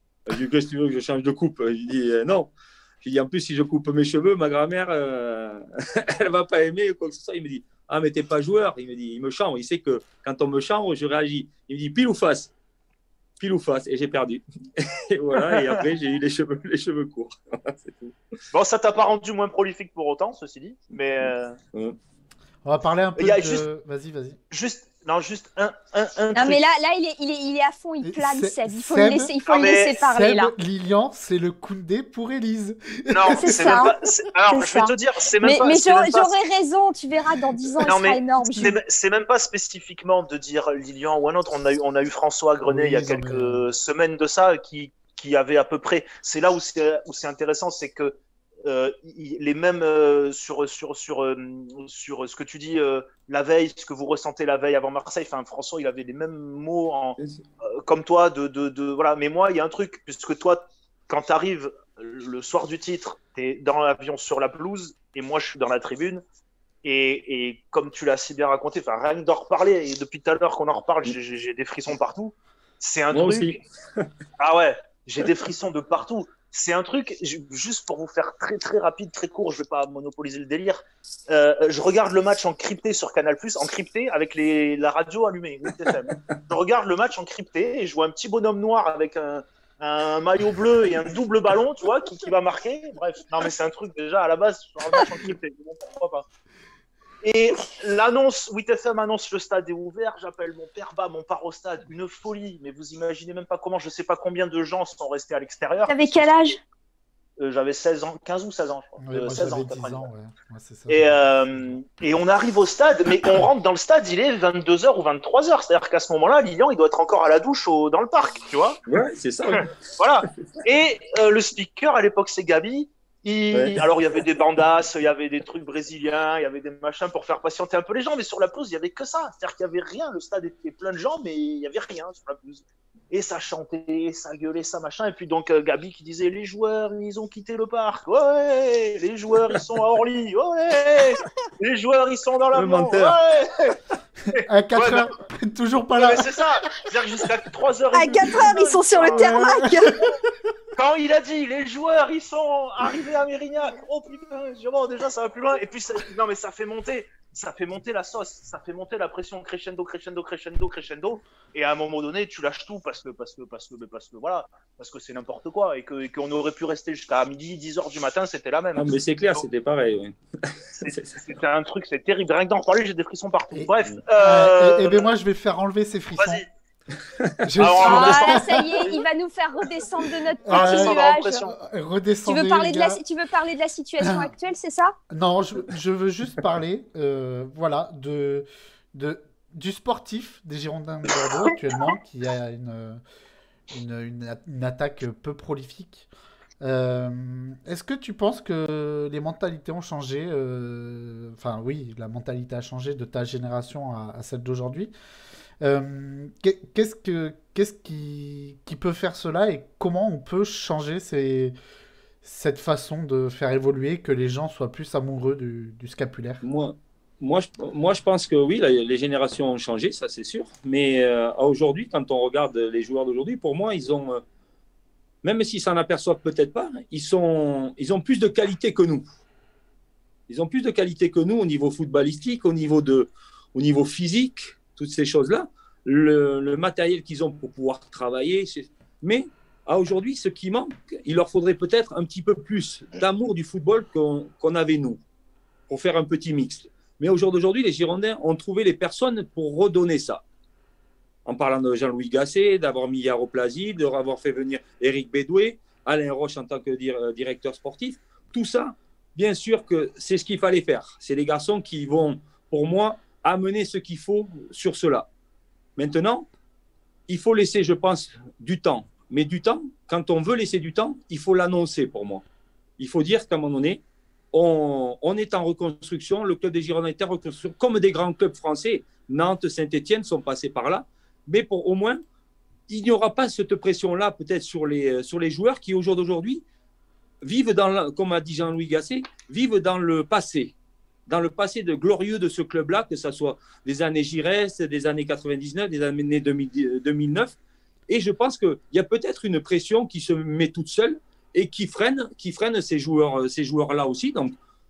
Je dis Qu'est-ce que tu veux que je change de coupe? Il dit Non. Je dis En plus, si je coupe mes cheveux, ma grand-mère, elle va pas aimer quoi que ce soit. Il me dit ah, mais t'es pas joueur. Il me dit, il me chambre. Il sait que quand on me chambre, je réagis. Il me dit, pile ou face? Pile ou face. Et j'ai perdu. et voilà. Et après, j'ai eu les cheveux, les cheveux courts. tout. Bon, ça t'a pas rendu moins prolifique pour autant, ceci dit. Mais. Euh, on va parler un peu de. Vas-y, vas-y. Juste, non, juste un, un, un Non, mais là, là il, est, il, est, il est à fond, il plane, Seb. Il faut le laisser, il faut le laisser parler, Seb, là. Lilian, c'est le Koundé pour Élise. Non, c'est ça. Pas... Alors, je vais te dire, c'est même mais, pas. Mais j'aurais raison, tu verras, dans 10 ans, non, il sera énorme. C'est même pas spécifiquement de dire Lilian ou un autre. On a eu, on a eu François Grenet oui, il y a quelques semaines de ça qui, qui avait à peu près. C'est là où c'est intéressant, c'est que euh, les mêmes euh, sur, sur, sur, euh, sur ce que tu dis euh, la veille, ce que vous ressentez la veille avant Marseille. Enfin, François, il avait les mêmes mots en, euh, comme toi. De, de, de, voilà. Mais moi, il y a un truc, puisque toi, quand tu arrives le soir du titre, tu es dans l'avion sur la pelouse et moi, je suis dans la tribune. Et, et comme tu l'as si bien raconté, enfin, rien que d'en reparler, et depuis tout à l'heure qu'on en reparle, j'ai des frissons partout. C'est un moi truc. Aussi. ah ouais, j'ai des frissons de partout c'est un truc, juste pour vous faire très très rapide, très court, je vais pas monopoliser le délire. Euh, je regarde le match en crypté sur Canal+, en crypté avec la radio allumée. je regarde le match en crypté et je vois un petit bonhomme noir avec un, maillot bleu et un double ballon, tu vois, qui, va marquer. Bref, non mais c'est un truc déjà à la base sur un match en. Pourquoi pas et l'annonce, 8FM annonce le stade est ouvert. J'appelle mon père bas, mon part au stade. Une folie. Mais vous imaginez même pas comment, je sais pas combien de gens sont restés à l'extérieur. T'avais quel âge? Euh, J'avais 16 ans, 15 ou 16 ans, je crois. Ouais, euh, 16 ans, 10 ans ouais. Ouais, ça, et, euh, et on arrive au stade, mais on rentre dans le stade, il est 22h ou 23h. C'est-à-dire qu'à ce moment-là, Lilian, il doit être encore à la douche au, dans le parc, tu vois. Ouais, c'est ça. voilà. Et euh, le speaker, à l'époque, c'est Gabi. Alors, il y avait des bandas, il y avait des trucs brésiliens, il y avait des machins pour faire patienter un peu les gens, mais sur la pelouse, il y avait que ça. C'est-à-dire qu'il y avait rien. Le stade était plein de gens, mais il y avait rien sur la pelouse. Et ça chantait, ça gueulait, ça machin. Et puis donc euh, Gabi qui disait les joueurs, ils ont quitté le parc. Ouais, les joueurs, ils sont à Orly. Ouais, les joueurs, ils sont dans la Ouais. À 4 ouais, heures, non. toujours pas là. c'est ça. C'est-à-dire jusqu'à 3 heures. À 4 heures, ils sont sur le terrain. Quand il a dit les joueurs, ils sont arrivés à Mérignac. Oh putain, bon, déjà ça va plus loin. Et puis ça... non mais ça fait monter ça fait monter la sauce, ça fait monter la pression crescendo, crescendo, crescendo, crescendo. Et à un moment donné, tu lâches tout parce que, parce que, parce que, parce que, voilà, parce que c'est n'importe quoi et que, qu'on aurait pu rester jusqu'à midi, 10 heures du matin, c'était la même. Non, mais c'est clair, c'était pareil. Oui. c'était un truc, c'est terrible. Rien que d'en parler, j'ai des frissons partout. Et, Bref. Euh... Et, et, ben moi, je vais faire enlever ces frissons. Ah, ça y est, il va nous faire redescendre de notre ah, petit nuage. Tu veux, parler de la, tu veux parler de la situation actuelle, c'est ça? Non, je, je, veux juste parler euh, voilà, de, de, du sportif des Girondins de Bordeaux actuellement, qui a une, une, une, attaque peu prolifique. Euh, est-ce que tu penses que les mentalités ont changé euh, Enfin, oui, la mentalité a changé de ta génération à, celle d'aujourd'hui? Euh, qu'est-ce, que, qu'est-ce qui, peut faire cela et comment on peut changer cette façon de faire évoluer, que les gens soient plus amoureux du, scapulaire? Moi, moi, je, moi, je pense que oui, les générations ont changé, ça c'est sûr. Mais aujourd'hui, quand on regarde les joueurs d'aujourd'hui, pour moi, ils ont même s'ils s'en aperçoivent peut-être pas, ils, sont, ils ont plus de qualité que nous. Ils ont plus de qualité que nous au niveau footballistique, au niveau, de, au niveau physique, toutes ces choses-là. Le, matériel qu'ils ont pour pouvoir travailler. Mais à aujourd'hui, ce qui manque, il leur faudrait peut-être un petit peu plus d'amour du football qu'on avait nous, pour faire un petit mix. Mais au jour d'aujourd'hui, les Girondins ont trouvé les personnes pour redonner ça en parlant de Jean-Louis Gasset, d'avoir mis Yaro Plazid, d'avoir fait venir Eric Bédoué, Alain Roche en tant que euh, directeur sportif. Tout ça, bien sûr que c'est ce qu'il fallait faire. C'est les garçons qui vont, pour moi, amener ce qu'il faut sur cela. Maintenant, il faut laisser, je pense, du temps. Mais du temps, quand on veut laisser du temps, il faut l'annoncer pour moi. Il faut dire qu'à un moment donné, on, est en reconstruction, le club des Girondins est en reconstruction, comme des grands clubs français. Nantes, Saint-Etienne sont passés par là mais pour au moins, il n'y aura pas cette pression-là peut-être sur les, sur les joueurs qui, au jour d'aujourd'hui, vivent dans, comme a dit Jean-Louis Gasset, vivent dans le passé, dans le passé de glorieux de ce club-là, que ce soit des années Giresse, des années 99, des années 2009. Euh, et je pense qu'il y a peut-être une pression qui se met toute seule et qui freine, qui freine ces joueurs, euh, ces joueurs-là aussi. Donc,